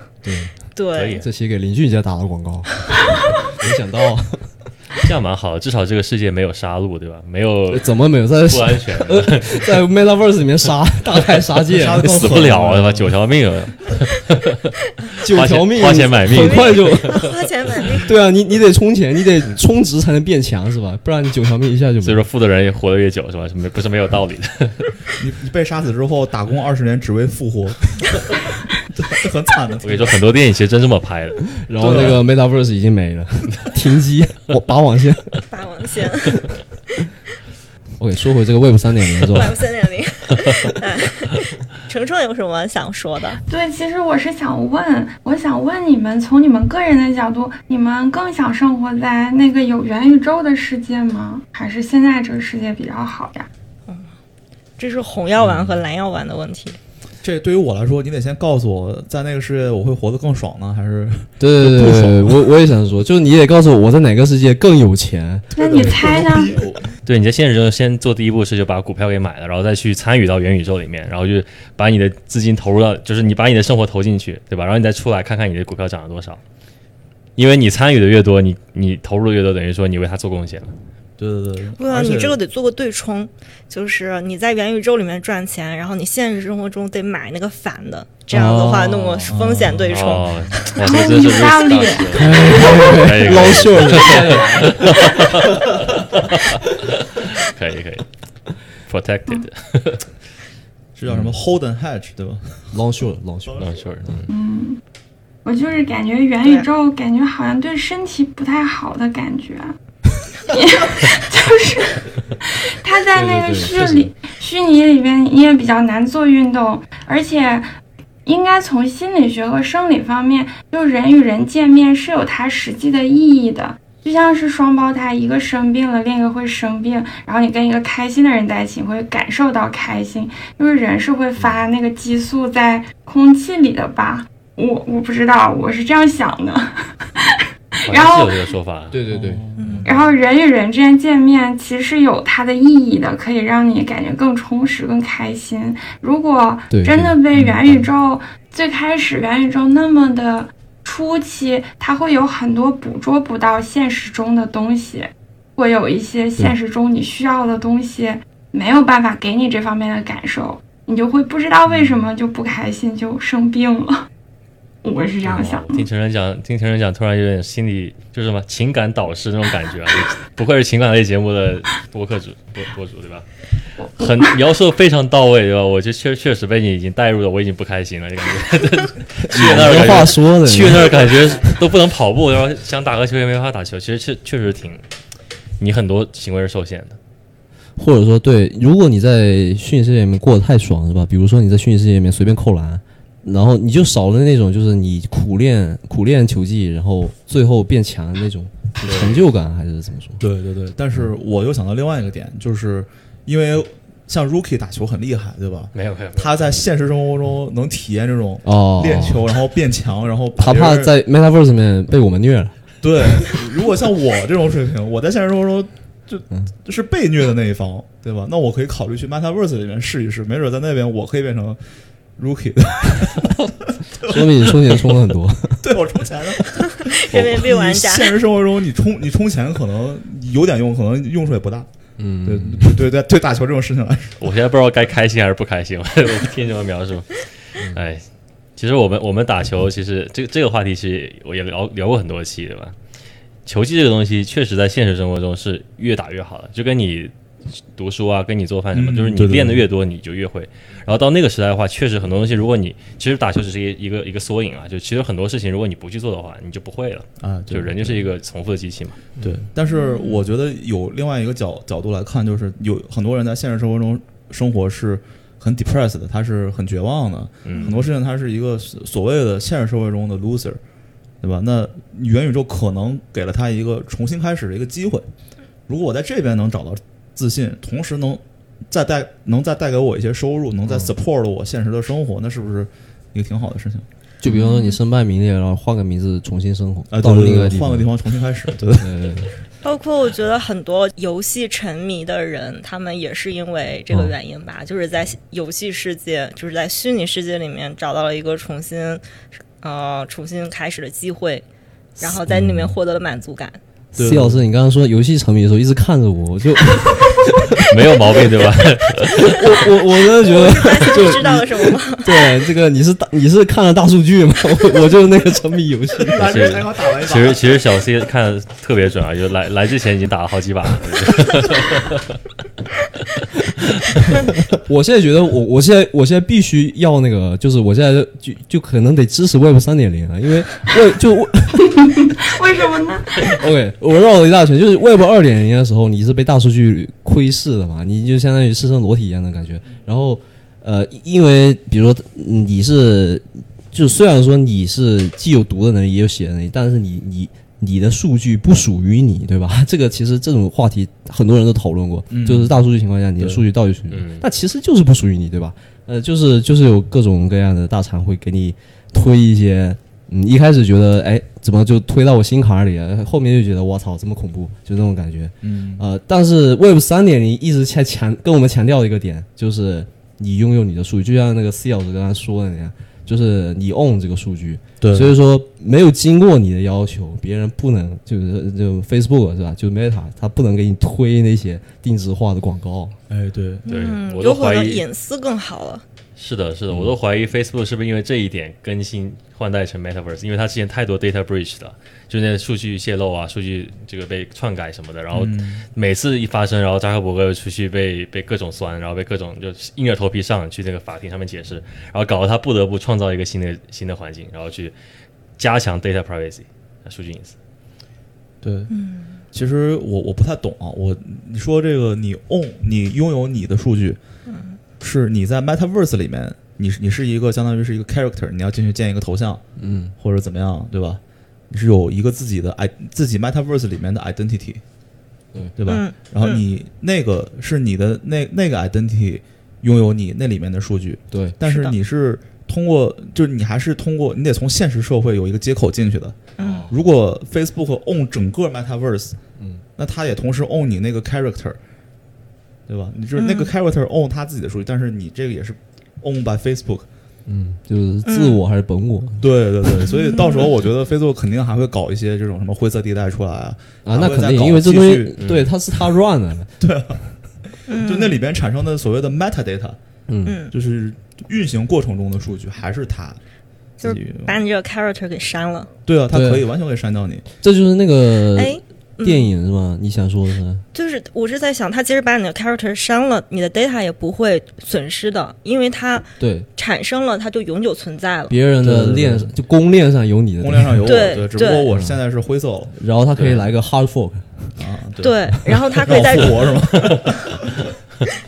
对，可对以，这期给林俊杰打了广 告，没想到这样蛮好的，至少这个世界没有杀戮，对吧？没 有怎么没有在不安全，在 Metaverse 里面杀大开杀戒，杀得更死不了啊，对吧？九条命啊，九条命，花钱花钱买命很快就花钱买命。对啊，你你得充钱，你得充值才能变强是吧？不然你九条命一下就所没以说了。富的人也活得越久，是吧？是没不是没有道理的。你你被杀死之后打工二十年只为复活， 这很惨的我。跟你说，很多电影其实真这么拍的。然后那个 Metaverse 已经没了，停机，我拔网线。霸王线 OK，说回这个 Web 三点零是吧？ ，Web 三点零。哎程程有什么想说的？对，其实我是想问，我想问你们，从你们个人的角度，你们更想生活在那个有元宇宙的世界吗？还是现在这个世界比较好呀？这是红药丸和蓝药丸的问题。这对于我来说，你得先告诉我，在那个世界我会活得更爽呢，还是对对对对对，我我也想说，就是你也告诉我我在哪个世界更有钱。那你猜呢？对，你在现实中先做第一步是就把股票给买了，然后再去参与到元宇宙里面，然后就把你的资金投入到，就是你把你的生活投进去，对吧？然后你再出来看看你的股票涨了多少，因为你参与的越多，你你投入的越多，等于说你为它做贡献了。对对对，对啊，而且你这个得做个对冲，就是你在元宇宙里面赚钱，然后你现实生活中得买那个反的，这样的话哦弄个风险对冲。哦，哇，这真是 risk 大力 task 可以捞秀了， 可以可以可以，protected，是叫什么 hold and hedge 对吧？嗯捞秀了，捞秀了。捞秀，我就是感觉元宇宙感觉好像对身体不太好的感觉，就是它在那个对对对虚确实里虚拟里面你也比较难做运动，而且应该从心理学和生理方面，就人与人见面是有它实际的意义的。就像是双胞胎，一个生病了，另一个会生病，然后你跟一个开心的人在一起，你会感受到开心，就是人是会发那个激素在空气里的吧？我我不知道，我是这样想的。好然像是后有这个说法。啊对对对，嗯然后人与人之间见面其实是有它的意义的，可以让你感觉更充实、更开心。如果对真的被元宇宙最开始元宇宙那么的初期，它会有很多捕捉不到现实中的东西，会有一些现实中你需要的东西没有办法给你这方面的感受，你就会不知道为什么就不开心，就生病了。 我是这样想哇的。嗯听陈晨讲，听陈晨讲，突然有点心理就是什么情感导师那种感觉啊！不愧是情感类节目的播客主播播主对吧？很描述非常到位对吧？我就确确实被你已经带入了，我已经不开心了，就感觉 去那儿没感话觉说的，去那儿感觉都不能跑步，然后想打个球也没法打球。其实确确实挺，你很多行为是受限的。或者说对，如果你在虚拟世界里面过得太爽是吧？比如说你在虚拟世界里面随便扣篮，然后你就少了那种就是你苦练苦练球技，然后最后变强的那种成就感，还是 怎么说？对对对，但是我又想到另外一个点，就是因为像 Rookie 打球很厉害，对吧？没有没有，没有他在现实生活中能体验这种哦，练球，然后变强，然后把他别怕人在 Metaverse 里面被我们虐了。对。如果像我这种水平，我在现实生活中就嗯就是被虐的那一方，对吧？那我可以考虑去 Metaverse 里面试一试，没准在那边我可以变成 Rookie，说明你充钱充了很多，对我充钱了。人民币玩你家，现实生活中你充你充钱可能有点用，可能用处也不大。对嗯，对对对，对打球这种事情来说，我现在不知道该开心还是不开心， 我我听这么描述，哎，其实我们我们打球，其实这这个话题其实我也聊聊过很多期，对吧？球技这个东西，确实在现实生活中是越打越好的，就跟你读书啊，跟你做饭什么，嗯就是你对对练的越多，你就越会。然后到那个时代的话，确实很多东西，如果你其实打球只是一一个一个缩影啊，就其实很多事情，如果你不去做的话，你就不会了。啊，就人就是一个重复的机器嘛。对，但是我觉得有另外一个角角度来看，就是有很多人在现实生活中生活是很 depressed 的，他是很绝望的，嗯很多事情他是一个所所谓的现实社会中的 loser，对吧？那元宇宙可能给了他一个重新开始的一个机会。如果我在这边能找到自信，同时能再带能再带给我一些收入，能再 support 我现实的生活，那是不是一个挺好的事情？就比方说你身败名裂，然后换个名字重新生活，啊，到对另一对个对，地方，换个地方重新开始， 对对对对对对包括我觉得很多游戏沉迷的人，他们也是因为这个原因吧，就是在游戏世界，就是在虚拟世界里面找到了一个重新，呃，重新开始的机会，然后在里面获得了满足感。对，C 老师，你刚刚说游戏沉迷的时候一直看着我，我就 没有毛病，对 吧？我我我真的觉得就知道了什么吗？ 对，这个你是大你是看了大数据吗？ 我我就是那个沉迷游戏。 来这才刚打完一把其实其实小 C 看得特别准啊，就来来之前已经打了好几把了。我现在觉得我我现在我现在必须要那个，就是我现在就就可能得支持 Web 三点零啊了，因为 Web 就 为什么呢？ OK，我绕了一大圈，就是 Web 二点零的时候，你是被大数据窥视的嘛，你就相当于赤身裸体一样的感觉。然后，呃，因为比如说嗯你是，就虽然说你是既有读的能力，也有写的能力，但是你你你的数据不属于你，对吧？ 这个其实这种话题很多人都讨论过，嗯就是大数据情况下你的对数据到底属于你嗯，那其实就是不属于你，对吧？呃，就是就是有各种各样的大厂会给你推一些嗯，一开始觉得哎，怎么就推到我心坎儿里了？后面就觉得我操，这么恐怖，就那种感觉。嗯呃，但是 Web 三点零一直在强跟我们强调一个点，就是你拥有你的数据，就像那个 C 老师刚才说的那样，就是你 own 这个数据。对所以说没有经过你的要求，别人不能就是就 Facebook 是吧？就 Meta，它不能给你推那些定制化的广告。哎对。对，嗯，我有都可怀能疑。隐私更好了。是的，嗯是的，我都怀疑 Facebook 是不是因为这一点更新换代成 Metaverse，因为它之前太多 data breach 了，就那数据泄露啊，数据这个被篡改什么的，然后嗯嗯每次一发生，然后扎克伯格又出去被被各种酸，然后被各种就硬着头皮上去那个法庭上面解释，然后搞得他不得不创造一个新的新的环境，然后去加强 data privacy 数据隐私。对，嗯其实我我不太懂啊，我你说这个你 own 你拥有你的数据，嗯是你在 Metaverse 里面，你是你是一个相当于是一个 character，你要进去建一个头像嗯，或者怎么样，对吧？你是有一个自己的 i 自己 Metaverse 里面的 identity，对对吧？嗯然后你那个是你的那那个 identity 拥有你那里面的数据，对，但是是的你是通过，就是你还是通过，你得从现实社会有一个接口进去的。嗯，如果 Facebook own 整个 Metaverse，哦嗯，那它也同时 own 你那个 character，对吧？你就是那个嗯 character own 他自己的数据，但是你这个也是 own by Facebook。嗯，就是自我还是本我对对 对，所以到时候我觉得 Facebook 肯定还会搞一些这种什么灰色地带出来啊，啊，那还会再肯定，搞因为这继东续西对它是它 run 的，就那里边产生的所谓的 metadata，嗯，嗯，就是运行过程中的数据，还是它就自己是把你这个 character 给删了。对啊，它对可以完全可以删掉你。这就是那个哎，嗯电影是吗？你想说的是？就是我是在想，它即使把你的 character 删了，你的 data 也不会损失的，因为它对，产生了，它就永久存在了。别人对的对对链就公链上有你的，公链上有我，对对，只不过对我现在是灰色了然后他可以对来个 hard fork，啊，对，然后它可让以我在复活是 吗？